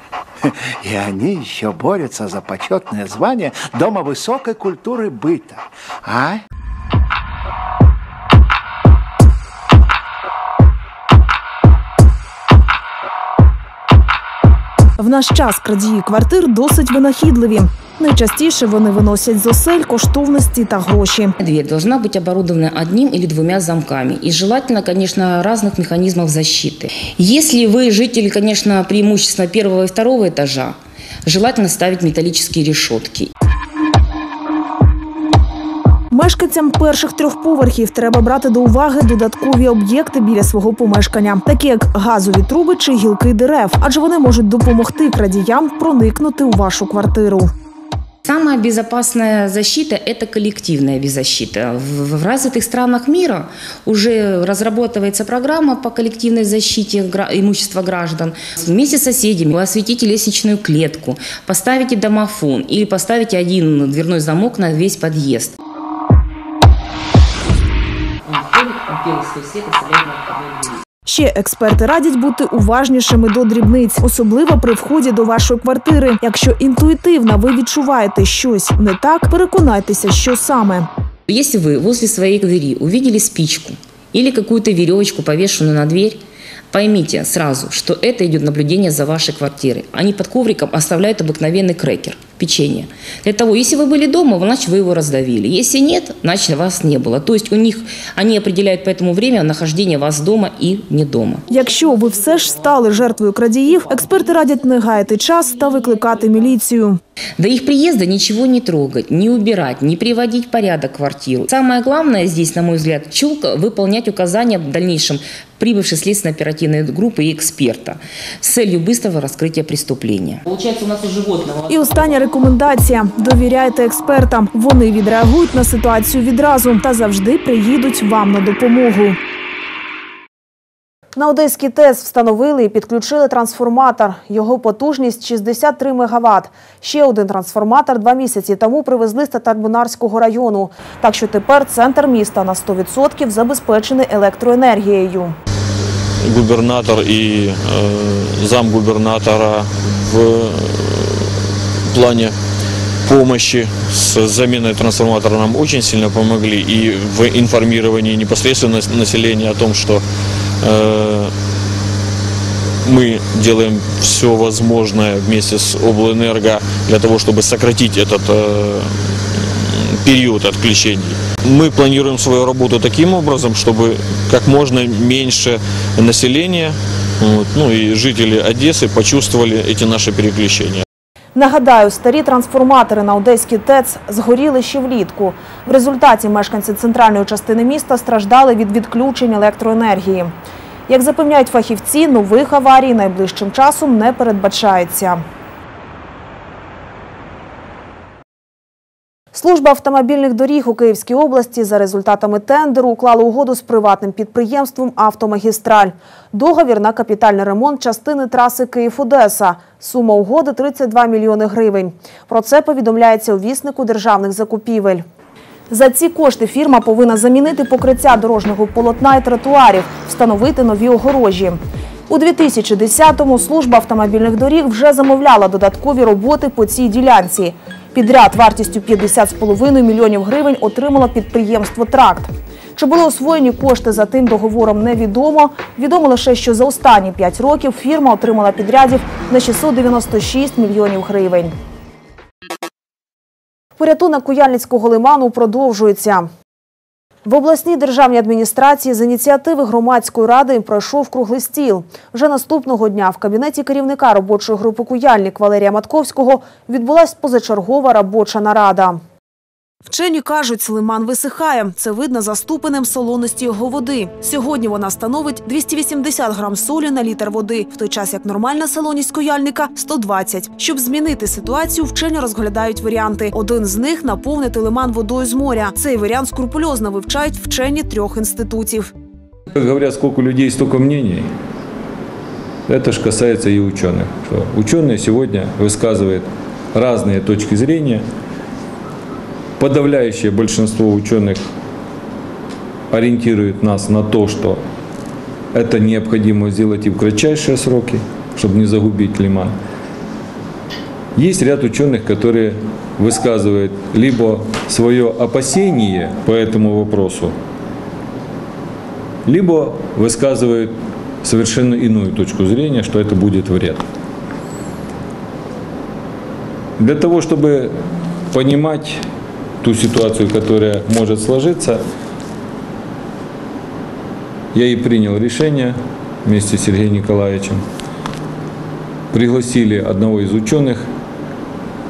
И они еще борются за почетное звание Дома высокой культуры быта. А? В наш час крадії квартир досить винахідливі. Найчастіше вони виносять зусиль, коштовності та гроші. Дверь должна бути оборудована одним или двома замками. І желательно, конечно, разных механизмов защиты. Если ви житель, конечно, преимущественно первого и второго етажа, желательно ставить металічні решетки. Мешканцям перших трьох поверхів треба брати до уваги додаткові об'єкти біля свого помешкання, такі як газові труби чи гілки дерев, адже вони можуть допомогти крадіям проникнути у вашу квартиру. Самая безопасная защита – это коллективная беззащита. В, развитых странах мира уже разрабатывается программа по коллективной защите имущества граждан. Вместе с соседями вы осветите лестничную клетку, поставите домофон или поставите один дверной замок на весь подъезд. Свой свет оставляет. Ще експерти радять бути уважнішими до дрібниць, особливо при вході до вашої квартири. Якщо інтуїтивно ви відчуваєте щось не так, переконайтеся, що саме. Если вы возле своей двери увидели спичку или какую-то веревочку, на дверь, Поймите сразу, что это идет наблюдение за вашей квартирой. Они под ковриком оставляют обыкновенный крекер, печенье. Для того, если вы были дома, значит вы его раздавили. Если нет, значит вас не было. То есть у них они определяют по этому время нахождение вас дома и не дома. Якщо ви все ж стали жертвою крадіїв, експерти радять не гаяти час та викликати міліцію. До их приезда ничего не трогать, не убирать, не приводить в порядок квартиру. Самое главное здесь, на мой взгляд, чулка выполнять указания в дальнейшем прибывшей следственно-оперативной группы и эксперта с целью быстрого раскрытия преступления. Получается, у нас у животного і остання рекомендація: довіряйте експертам. Вони відреагують на ситуацію відразу та завжди приїдуть вам на допомогу. На одеський ТЕС встановили і підключили трансформатор. Його потужність 63 мегаватт. Ще один трансформатор два місяці тому привезли з Татарбунарського району. Так що тепер центр міста на 100% забезпечений електроенергією. Губернатор и замгубернатора в плане помощи с заменой трансформатора нам очень сильно помогли и в информировании непосредственно нас- населения о том, что э, мы делаем все возможное вместе с облэнерго для того, чтобы сократить этот э, период отключений. мы планируем свою работу таким образом, чтобы как можно меньше населения, вот, ну и жители Одессы почувствовали эти наши переключения. Нагадаю, старі трансформатори на Одеській ТЕЦ згоріли ще влітку. В результаті мешканці центральної частини міста страждали від відключень електроенергії. Як запевняють фахівці, нових аварій найближчим часом не передбачається. Служба автомобільних доріг у Київській області за результатами тендеру уклала угоду з приватним підприємством «Автомагістраль». Договір на капітальний ремонт частини траси Київ-Одеса. Сума угоди – 32 мільйони гривень. Про це повідомляється у віснику державних закупівель. За ці кошти фірма повинна замінити покриття дорожнього полотна і тротуарів, встановити нові огорожі. У 2010-му служба автомобільних доріг вже замовляла додаткові роботи по цій ділянці. Підряд вартістю 50,5 мільйонів гривень отримало підприємство «Тракт». Чи були освоєні кошти за тим договором, невідомо. Відомо лише, що за останні 5 років фірма отримала підрядів на 696 мільйонів гривень. Порятунок Куяльницького лиману продовжується. В обласній державній адміністрації з ініціативи громадської ради пройшов круглий стіл. Вже наступного дня в кабінеті керівника робочої групи «Куяльник» Валерія Матковського відбулася позачергова робоча нарада. Вчені кажуть, лиман висихає. Це видно за ступенем солоності його води. Сьогодні вона становить 280 грам солі на літр води, в той час як нормальна солоність кояльника 120. Щоб змінити ситуацію, вчені розглядають варіанти. Один з них наповнити лиман водою з моря. Цей варіант скрупульозно вивчають вчені трьох інститутів. Як говорять, скільки людей, стільки мнений. Это же касается и ученых. Ученые сегодня высказывают разные точки зрения Подавляющее большинство ученых ориентирует нас на то, что это необходимо сделать и в кратчайшие сроки, чтобы не загубить лиман. Есть ряд ученых, которые высказывают либо свое опасение по этому вопросу, либо высказывают совершенно иную точку зрения, что это будет вред. Для того, чтобы понимать ту ситуацию, которая может сложиться, я и принял решение вместе с Сергеем Николаевичем. Пригласили одного из ученых,